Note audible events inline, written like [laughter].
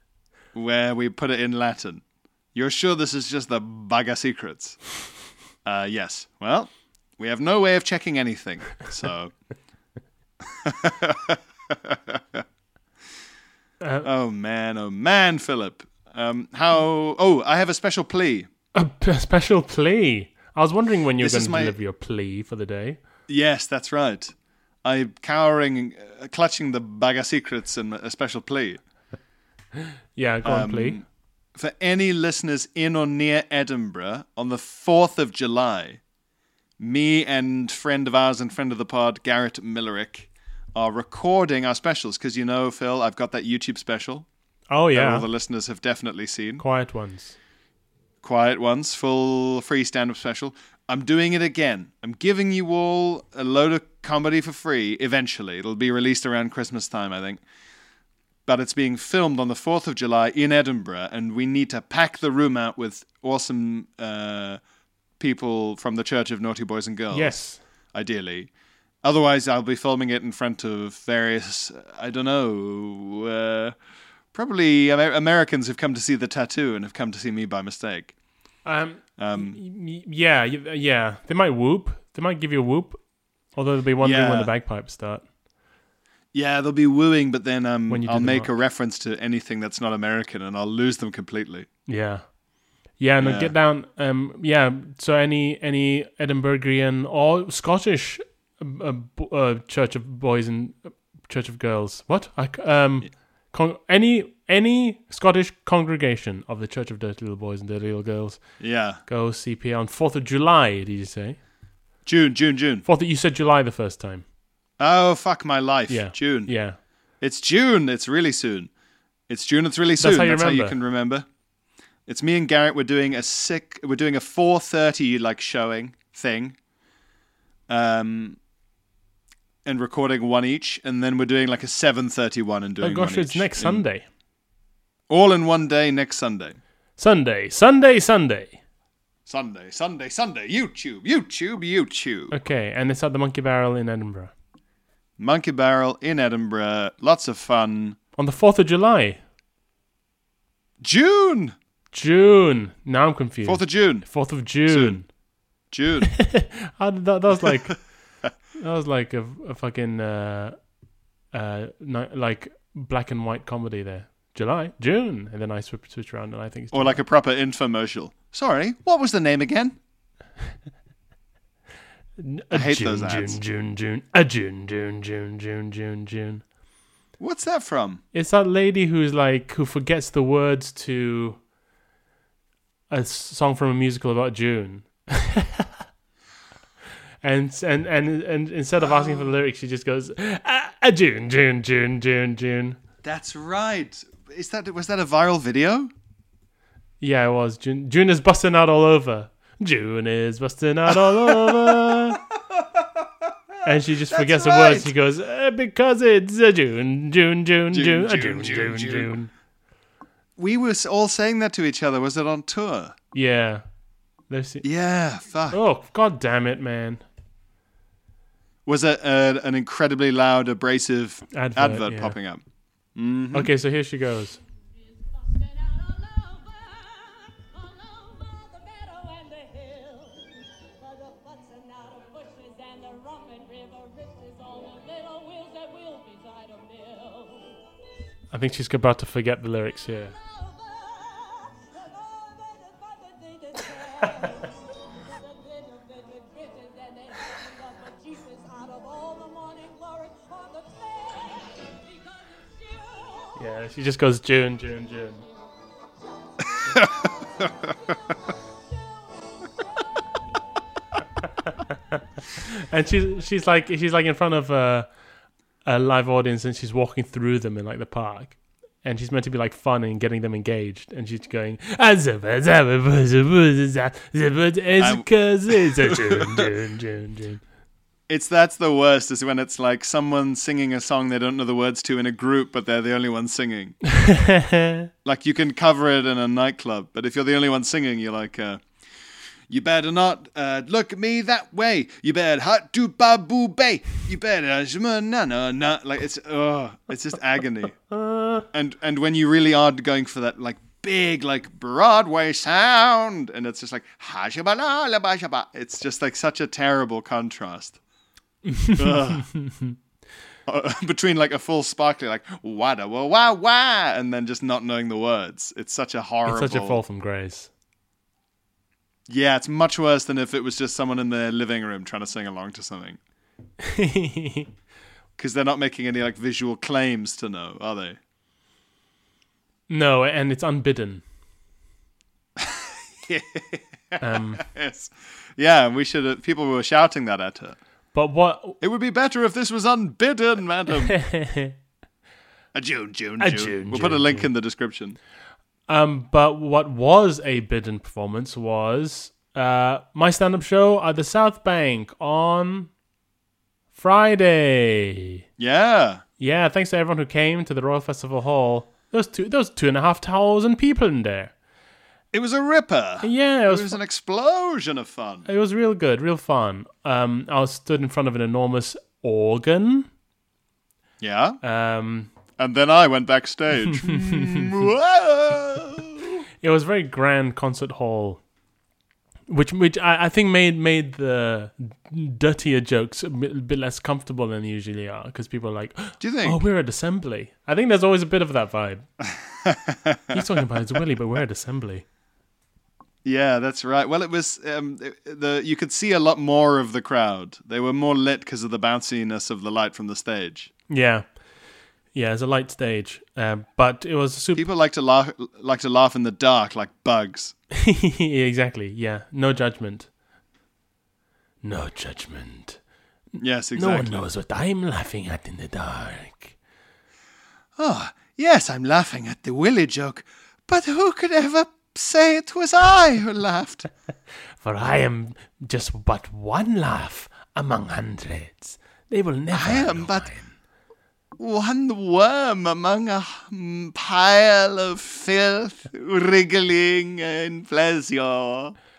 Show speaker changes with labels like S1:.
S1: where we put it in Latin. You're sure this is just the bugger
S2: [laughs]
S1: secrets? Uh, yes. Well, we have no way of checking anything,
S2: [laughs]
S1: so. oh man, oh man, Philip. Um, how? Oh, I have a special plea.
S2: A p- a special plea. I was wondering when you were
S1: This
S2: going
S1: is
S2: to
S1: my-
S2: deliver your plea for the day.
S1: Yes, that's right. I'm cowering, uh, clutching the bag of secrets and a special plea.
S2: Yeah, go
S1: Um,
S2: on, plea.
S1: For any listeners in or near Edinburgh on the 4th of July, me and friend of ours and friend of the pod, Garrett Millerick, are recording our specials. Because you know, Phil, I've got that YouTube special that
S2: Oh
S1: all
S2: yeah,
S1: the listeners have definitely seen.
S2: quiet ones.
S1: Quiet Ones, full free stand up special. I'm doing it again. I'm giving you all a load of comedy for free eventually. It'll be released around Christmas time, I think. But it's being filmed on the 4th of July in Edinburgh, and we need to pack the room out with awesome uh, people from the Church of Naughty Boys and Girls
S2: Yes.
S1: ideally. Otherwise, I'll be filming it in front of various, I don't know, uh, probably Amer- Americans who've come to see the tattoo and have come to see me by mistake.
S2: Um. y- y- yeah. y- Yeah. They might whoop. They might give you a whoop. Although they'll be wondering when
S1: Yeah.
S2: the bagpipes start.
S1: Yeah, they'll be wooing, but then um,
S2: When you do
S1: I'll
S2: the
S1: make a
S2: march.
S1: reference to anything that's not American and I'll lose them completely.
S2: Yeah. Yeah, and
S1: Yeah.
S2: get down. Um, yeah. So any any Edinburghian or Scottish uh, uh, bo- uh, Church of Boys and uh, Church of Girls. What? I c um, con- any any Scottish congregation of the Church of Dirty Little Boys and Dirty Little Girls.
S1: Yeah.
S2: Go CPA on Fourth of July. Did you say
S1: June, June, June.
S2: Fourth? You said July the first time.
S1: Oh, fuck my life.
S2: Yeah.
S1: June.
S2: Yeah.
S1: It's June. It's really soon. It's June. It's really soon.
S2: how you
S1: you
S2: remember.
S1: can remember. It's me and Garrett. We're doing a sick. We're doing a four thirty like showing thing. Um, and recording one each, and then we're doing like a seven thirty one and doing.
S2: Oh gosh,
S1: one
S2: it's
S1: each
S2: next
S1: in-
S2: Sunday.
S1: All in one day next Sunday.
S2: Sunday, Sunday, Sunday.
S1: Sunday, Sunday, Sunday. YouTube, YouTube, YouTube.
S2: Okay, and it's at the Monkey Barrel in Edinburgh
S1: Monkey Barrel in Edinburgh. Lots of fun.
S2: on the fourth of July,
S1: June,
S2: June. Now I'm confused.
S1: fourth of June,
S2: Fourth of June.
S1: June.
S2: How did that, that was
S1: [laughs]
S2: like that was like a, a fucking uh, uh, ni- like black and white comedy there. July, June, and then I switch, switch around, and I think it's
S1: Or like a proper infomercial. Sorry, what was the name again?
S2: June, a
S1: hate
S2: June,
S1: those ads.
S2: June, June, June, a June, June, June, June, June, June.
S1: What's that from?
S2: It's that lady who's like who forgets the words to a s- song from a musical about June. [laughs] And, and and and instead of asking for the lyrics, she just goes, ah, ah, June, June, June, June, June.
S1: That's right. Is that was that a viral video?
S2: Yeah, it was. June, June is busting out all over. June is busting out all over. And she just forgets the words.
S1: right.
S2: She goes, eh, because it's uh, June, June, June, June, uh,
S1: June,
S2: June,
S1: June,
S2: June,
S1: June."
S2: June.
S1: We were s- all saying that to each other. Was it on tour?
S2: Yeah. Let's see.
S1: Yeah, fuck.
S2: Oh, god damn it, man.
S1: Was it uh, an incredibly loud, abrasive advert,
S2: Advert, yeah.
S1: popping up? Mm-hmm.
S2: Okay, so here she goes.
S3: Busted out all over, all over the meadow and the hill. For the bustin' out of bushes and the rumpin' river riches on the little wheels that wheel beside a mill.
S2: I think she's about to forget the lyrics here.
S3: All over, all over the mother did it.
S2: Yeah, she just goes June, June, June. and she's she's like she's like in front of a, a live audience, and she's walking through them in like the park, and she's meant to be like fun and getting them engaged, and she's going "Ah, zaba, zaba, bu, zaba, za, zaba,
S1: I'm-
S2: is 'cause it's a
S1: [laughs]
S2: June, June, June, June."
S1: It's that's the worst is when it's like someone singing a song they don't know the words to in a group, but they're the only one singing. like you can cover it in a nightclub, but if you're the only one singing, you're like, uh, you better not uh, look at me that way. You better hot do babu bay. You better shma na na na. Like it's oh, it's just
S2: [laughs]
S1: agony. and and when you really are going for that like big like Broadway sound, and it's just like ha shaba la la ba shaba. It's just like such a terrible
S2: [laughs]
S1: contrast. Ugh. [laughs] Uh, between like a full sparkly like wada wa wa wa and then just not knowing the words it's such a horrible
S2: It's such a fall from grace. [laughs]
S1: yeah it's much worse than if it was just someone in their living room trying to sing along to something because they're not making any like visual claims to know are they [laughs]
S2: no, and it's unbidden.
S1: yes yeah we should have people were shouting that at her
S2: But what
S1: it would be better if this was unbidden
S2: [laughs]
S1: madam a june june
S2: A
S1: june
S2: June,
S1: we'll put a
S2: June,
S1: link in the description
S2: Um, but what was a bidden performance was uh, my stand-up show at the South Bank on Friday.
S1: yeah
S2: Yeah, thanks to everyone who came to the Royal Festival Hall. Those two, those two and a half thousand people in there.
S1: it was a ripper
S2: Yeah, it
S1: it
S2: was Uh,
S1: was an explosion of fun
S2: it was real good, real fun. Um, I was stood in front of an enormous organ.
S1: yeah
S2: Um,
S1: and then i went
S2: [laughs]
S1: backstage Whoa.
S2: it was a very grand concert hall, which which I, I think made made the dirtier jokes a bit, bit less comfortable than they usually are because people are like,
S1: do you think
S2: "Oh, we're at assembly." I think there's always a bit of that
S1: [laughs]
S2: vibe. He's talking about his willy, but we're at assembly.
S1: Yeah, that's right. Well, it was um, it- the you could see a lot more of the crowd. They were more lit because of the bounciness of the light from the stage.
S2: Yeah, yeah, it's a light stage, um, but it was super.
S1: People like to laugh, like to laugh in the dark, like bugs.
S2: exactly. [laughs] Yeah, no judgment. No judgment.
S1: Yes,
S2: No one
S1: exactly.
S2: knows what I'm laughing at in the dark.
S1: Ah, Yes, I'm laughing at the Willy joke, but who could ever say it was I who
S2: [laughs]
S1: laughed?
S2: for I am just but one laugh among hundreds. They will never.
S1: I am
S2: know
S1: Um, but
S2: mine.
S1: one worm among a hum- pile of filth, wriggling in pleasure.